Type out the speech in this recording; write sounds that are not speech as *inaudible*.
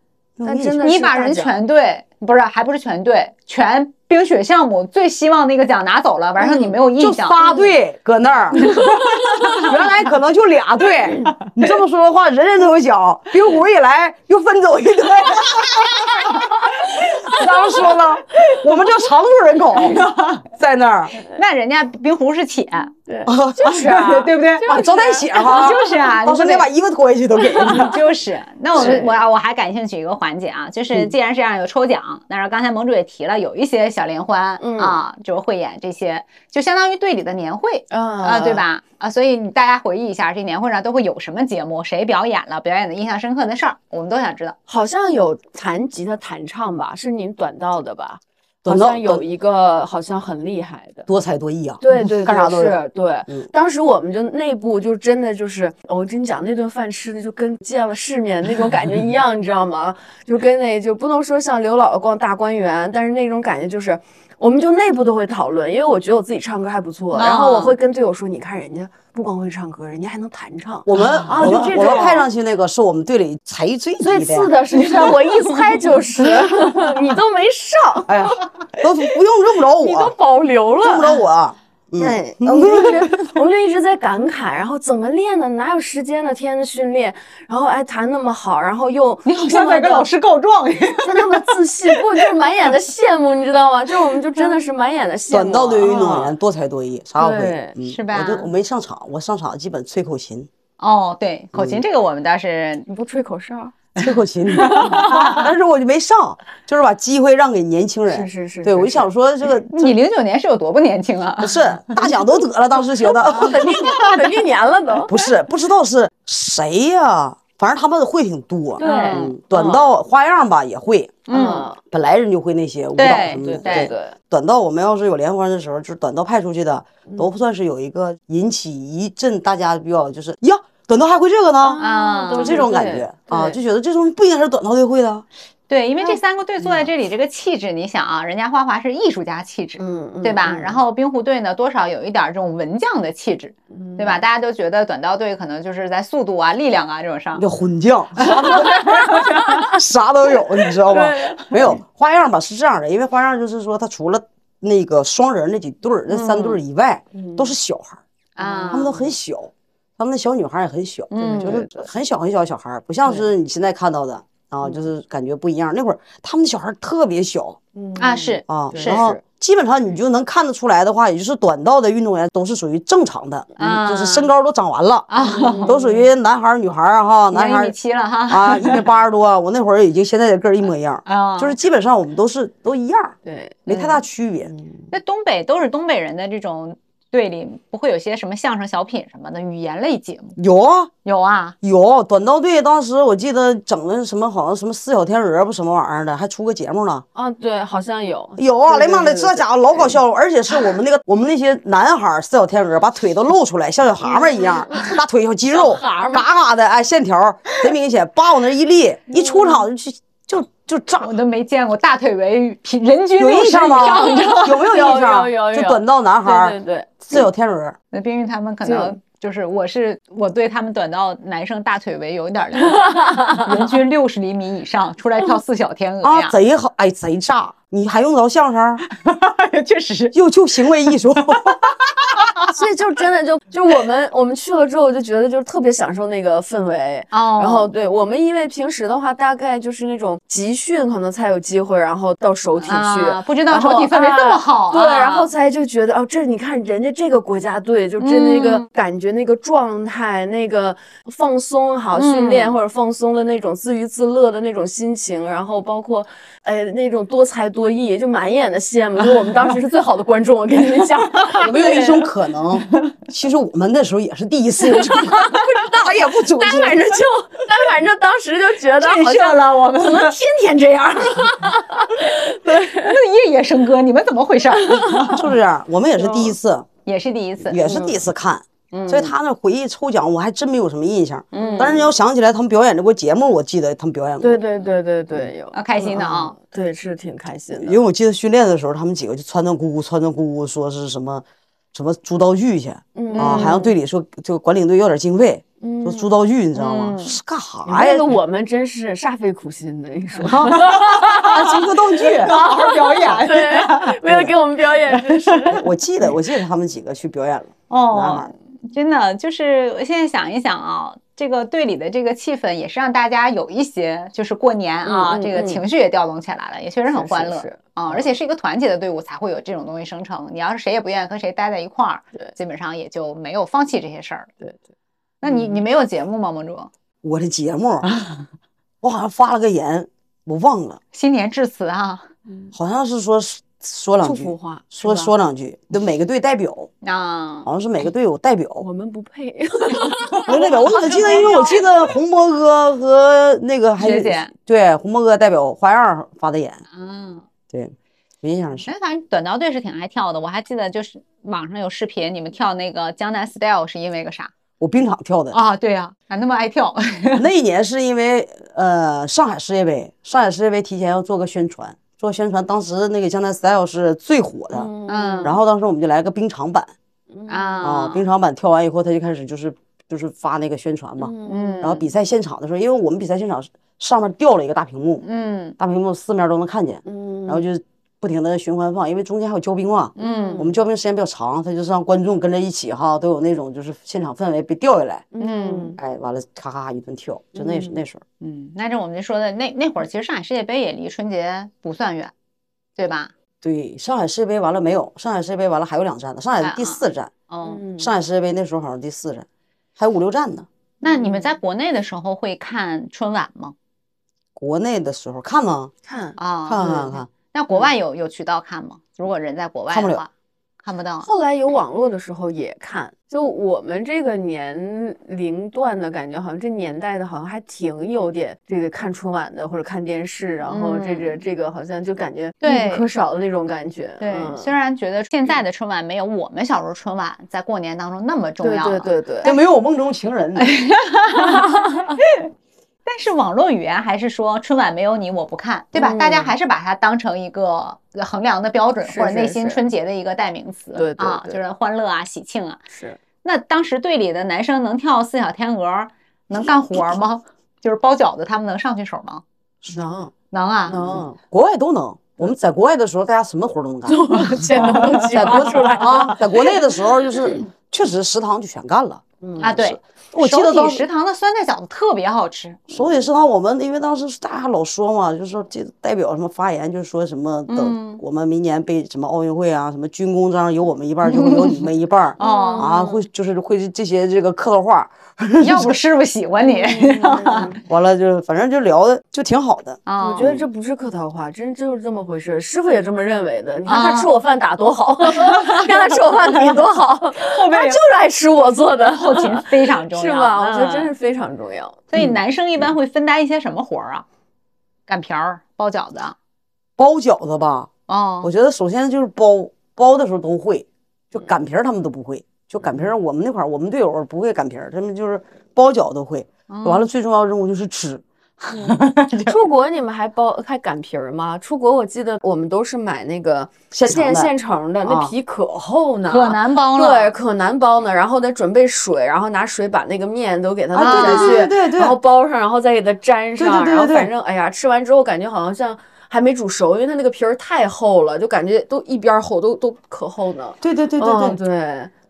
我但跟你真的你是把大人奖全队不是，还不是全队，全冰雪项目最希望那个奖拿走了，完上你没有印就象。嗯仨队搁那 *laughs* 儿，原来可能就俩队。你这么说的话，人人都有奖。冰壶一来又分走一队。刚刚说了，我们这常住人口哎在那儿，那人家冰壶是铁，对，就是、对对不对？啊，招待血哈， *laughs* 就是啊到时候你得说把衣服脱下去都给 *laughs* 你。就是，那我是们我啊我还感兴趣一个环节啊，就是既然是这样有抽奖，但是刚才盟主也提了，有一些小联欢嗯啊，就是汇演这些，就相当于队里的年会啊啊，对？吧？啊，所以大家回忆一下，这年会上都会有什么节目，谁表演了，表演的印象深刻的事儿，我们都想知道。好像有弹吉他弹唱吧，是您短道的吧？短好道像有一个好像很厉害的。多才多艺啊，对对，干对啥都有。是对嗯。当时我们就内部就真的就是，我跟你讲，那顿饭吃的就跟见了世面那种感觉一样，你知道吗？就跟那就不能说像刘姥姥逛大观园，但是那种感觉就是。我们就内部都会讨论，因为我觉得我自己唱歌还不错，然后我会跟队友说：“你看人家不光会唱歌，人家还能弹唱。我们啊我就们这我们种看上去那个是我们队里才艺最”低最的呀次，的是啥？我一猜就是， *laughs* 你都没上，哎呀，都不用用不着你都我，保留用不了。着我。对，我们就一直 *laughs* 我们就一直在感慨，然后怎么练呢？哪有时间呢？天天训练，然后哎弹那么好，然后又你好像在跟老师告状一样。他那么自信，不就是满眼的羡慕，你知道吗？就是我们就真的是满眼的羡短慕。道对于运动啊员多才多艺，啥也会对，嗯是吧我就我没上场，我上场基本吹口琴，哦，对，口嗯琴这个我们倒是你不吹口哨？吹口琴，但是我就没上，就是把机会让给年轻人。是是是对是我就是想说这 *laughs* 个你零九年是有多不年轻啊不？是大奖都得了，当时觉得 *laughs* 得啊一年了都。不是不知道是谁呀、反正他们会挺多。对啊嗯，短道花样吧也会，哦嗯，本来人就会那些舞蹈对什么对的。对对，短道我们要是有联欢的时候，就是短道派出去的，嗯都算是有一个引起一阵大家比较就是呀，短道还会这个呢，啊就这种感觉啊，对就觉得这东西不应该是短道队会的。 *laughs* 对，因为嗯这三个队坐在这里，这个气质，你想啊，人家花滑是艺术家气质，嗯，对吧？然后冰壶队呢，多少有一点儿这种文将的气质，嗯对吧？大家都觉得短道队可能就是在速度啊、力量啊这种上，叫混将， *laughs* 啥都有，你知道吗？没有花样吧？是这样的，因为花样就是说，他除了那个双人那几对儿、那三嗯对儿以外，都是小孩儿，啊，他们都很小，他们那小女孩儿也很小，嗯就是很小很小的小孩儿，不像是你现在看到的啊，嗯就是感觉不一样。那会儿他们的小孩儿特别小嗯啊是啊，是然后基本上你就能看得出来的话，也就是短道的运动员都是属于正常的，啊就是身高都长完了，啊，都属于男孩儿女孩儿啊哈，已男经孩一儿米七了哈啊，一米八十多， *laughs* 我那会儿已经现在的个儿一模一样，啊，嗯就是基本上我们都是都一样，对，没太大区别。那东北都是东北人的这种队里，不会有些什么相声、小品什么的语言类节目？有啊有啊，有，短道队当时我记得整的什么好像什么四小天鹅不什么玩意儿的，还出个节目呢。啊对，好像有，有啊，哎对呀妈的，对对这家伙老搞笑了，而且是我们那个我们那些男孩儿四小天鹅，把腿都露出来，像小蛤蟆一 *laughs* 样，大腿小肌肉，嘎嘎的，哎，线条贼明显，叭往那一立，一出场就嗯去就就炸。我都没见过大腿围平人均有六十印以象吗上的？有没有印象？有有有有就短道男孩对对儿，对，四小天鹅。那冰玉他们可就 *laughs* 能就是我是我对他们短道男生大腿围有一点儿了 *laughs* 解，人均六十厘米以上出来跳四小天鹅啊，呀，贼好，哎，贼炸！你还用着相声？ *laughs* 确实又就行为艺术，所以就真的就就我们我们去了之后就觉得就是特别享受那个氛围。 *laughs* 哦然后对我们，因为平时的话，大概就是那种集训，可能才有机会，然后到首体去。啊不知道然后手体氛围这么好啊对，然 *laughs* 后才就觉得哦，这你看人家这个国家队，就真那个嗯感觉、那个状态、那个放松好训练嗯或者放松的那种自娱自乐的那种心情，然后包括哎那种多才多艺，就满眼的羡慕。就我们当时是最好的观众，我跟你们 *laughs* 讲，有没有一种可 *laughs* 能？其实我们那时候也是第一次，不知道也不组但反正就，但反正当时就觉得震好慑像了我们，怎么天天这 *laughs* 样？那夜夜笙歌，你们怎么回事儿？ *laughs* 就是这样。我们也是嗯第一次，也是第一次， *laughs* 也是第一次看，所以他那回忆抽奖，我还真没有什么印象。但是你要想起来，他们表演这过节目，我记得他们表演过。嗯对对对对对，有啊开心的啊嗯对，是挺开心因的。为我记得训练的时候，他们几个就穿穿咕咕，穿穿咕咕，说是什么什么租道具去嗯啊，还让队里说就管领队要点经费，说租道具，你知道吗？是干啥呀那？个我嗯们真是煞费苦心的，你 *laughs* 说啊，租个 *laughs* 道具。好好表演对？为了给我们表 *laughs* 演，真是我记得，我记得他们几个去表演了。男孩 *laughs* 哦儿，真的就是我现在想一想啊。这个队里的这个气氛也是让大家有一些，就是过年啊，嗯嗯这个嗯情绪也调动起来了，也确实很是欢是乐是啊、而且是一个团结的队伍才会有这种东西生成。你要是谁也不愿意跟谁待在一块儿对，基本上也就没有放弃这些事儿了。对对，那你嗯你没有节目吗，盟主？我的节目，我好像发了个言，我忘了，新年致辞啊 *laughs* 好像是说说两祝句福，话说是吧说两句，就每个队代表，啊好像是每个队有代表，我们不配， *laughs* 哎每个代表。我怎么记得？因为我记得红波哥和那个还有学姐对红波哥代表花样发的言，啊！对，没印象是。哎，反正短道队是挺爱跳的，我还记得就是网上有视频，你们跳那个江南 style 是因为个啥我冰场跳的，啊？对呀、咋那么 *laughs* 爱跳？那一年是因为呃上海世界杯，上海世界杯提前要做个宣传，做宣传，当时那个江南 style 是最火的，嗯，然后当时我们就来个冰场版。嗯啊，啊，冰场版跳完以后，他就开始就是就是发那个宣传嘛。嗯，然后比赛现场的时候，因为我们比赛现场是上面吊了一个大屏幕，嗯嗯大屏幕四面都能看见，然后就不停的循环放，因为中间还有交兵啊。我嗯们交兵时间比较长，他就是让观众跟着一起哈，都有那种就是现场氛围被调下来，嗯哎，完了咔咔咔一顿跳，就那时那时候，嗯，那这我们就说的那那会儿，其实上海世界杯也离春节不算远，对吧？对，上海世界杯完了没有？上海世界杯完了还有两站呢，上海哎是第啊四站，哦，嗯上海世界杯那时候好像第四站，还有五六站呢。那你嗯们在国内的时候会看春晚吗？国内的时候看吗？看嗯啊，看对看看，那国外有有渠道看吗？如果人在国外看不的了话，看不到。后来有网络的时候也看，就我们这个年龄段的感觉，好像这年代的，好像还挺有点这个看春晚的或者看电视，然后这个、这个好像就感觉嗯对必不可少的那种感觉。对，嗯、虽然觉得现在的春晚没有我们小时候春晚在过年当中那么重对要了，对对对，也没有我梦中情 *laughs* 人呢。但是网络语言还是说春晚没有你我不看，对吧？嗯大家还是把它当成一个呃衡量的标准，是或者内是心是春节的一个代名词，对对啊，对就是欢乐啊、喜庆啊。是那当时队里的男生能跳四小天鹅，能干活吗？ *laughs* 就是包饺子，他们能上去手吗？能能啊，能，国外都能。我们在国外的时候，大家什么活儿都能 *laughs* 干。全都能激在发国出来了。啊，在国内的时候就是确实食堂就全干了。啊，对，我记得首当体食时堂的酸菜饺子特别好吃，首体食堂，我们因为当时大家老说嘛，就是说这代表什么发言，就是说什么嗯等我们明年被什么奥运会啊，什么军功章有我们一半儿就会嗯有你们一 *laughs* 半儿哦啊，会就是会这些这个客套话儿，要不师傅喜欢你，嗯嗯完了就反正就聊的就挺好的。啊，我觉得这不是客套话，真就是这么回事。师傅也这么认为的。你看啊他吃我饭打多 *laughs* 好，你看他吃我饭比多好，他 *laughs* 就是爱吃我做的，后勤非常重要，是吧？我觉得真嗯是非常重要。嗯所以男生一般会分担一些什么活儿啊？擀瓢儿、包饺子啊。包饺子吧，我哦，觉得首先就是包包的时候都会，就擀皮儿他们都不会。就擀皮儿，我们那块儿我们队友不会擀皮儿，他们就是包饺子都会。完了，最重要的任务就是吃。出国你们还包还擀皮儿吗？出国我记得我们都是买那个现成现的现成的，那啊皮可厚呢，可难包了。对，，可难包呢。然后得准备水，然后拿水把那个面都给它啊弄对下对去，对对对然后包上，然后再给它粘对对对上，对然后对反正哎呀，吃完之后感觉好像像还没煮熟，因为它那个皮儿太厚了，就感觉都一边儿厚，都都可厚呢。对对对嗯对对，对，